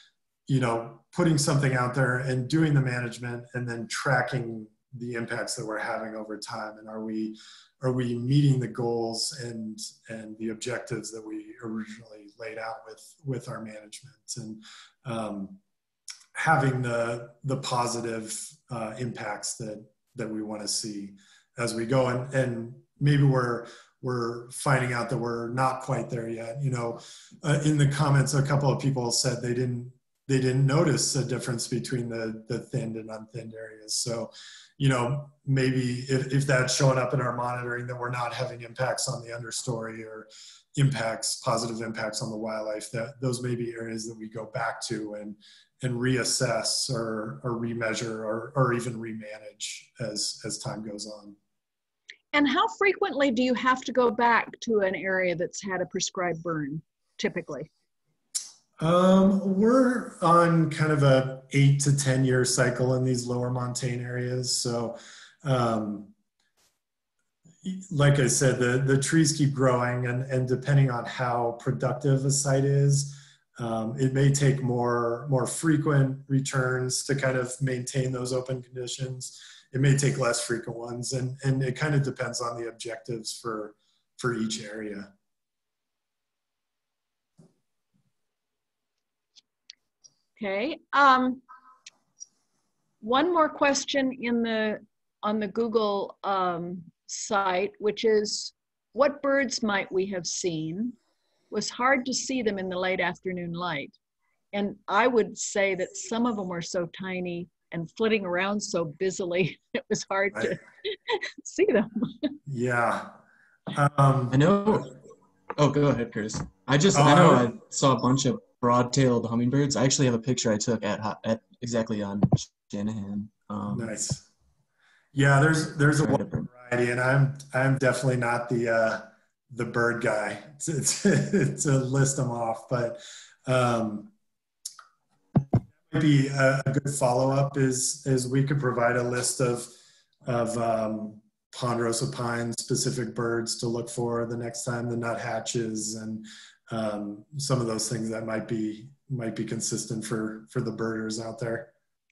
you know, putting something out there and doing the management and then tracking the impacts that we're having over time and are we are we meeting the goals and and the objectives that we originally laid out with with our management and um, having the the positive uh, impacts that that we want to see as we go. And and maybe we're we're finding out that we're not quite there yet. You know uh, in the comments a couple of people said they didn't they didn't notice a difference between the the thinned and unthinned areas. So you know, maybe if, if that's showing up in our monitoring that we're not having impacts on the understory or impacts, positive impacts on the wildlife, that those may be areas that we go back to and and reassess or, or remeasure or, or even remanage as as time goes on. And how frequently do you have to go back to an area that's had a prescribed burn typically? Um, we're on kind of a eight to 10 year cycle in these lower montane areas. So, um, like I said, the, the trees keep growing and, and depending on how productive a site is, um, it may take more, more frequent returns to kind of maintain those open conditions. It may take less frequent ones and, and it kind of depends on the objectives for, for each area. Okay. Um, one more question in the on the Google um, site, which is what birds might we have seen? It was hard to see them in the late afternoon light. And I would say that some of them were so tiny and flitting around so busily, it was hard to see them. Yeah. Um, I know. Oh, go ahead, Chris. I just, uh, I know I saw a bunch of broad-tailed hummingbirds. I actually have a picture I took at, at exactly on Shanahan. Um, nice. Yeah, there's there's a variety, and I'm I'm definitely not the uh, the bird guy to, to, to list them off, but um, maybe a, good follow up is is we could provide a list of of um, ponderosa pine specific birds to look for the next time the nut hatches and um, some of those things that might be might be consistent for for the birders out there.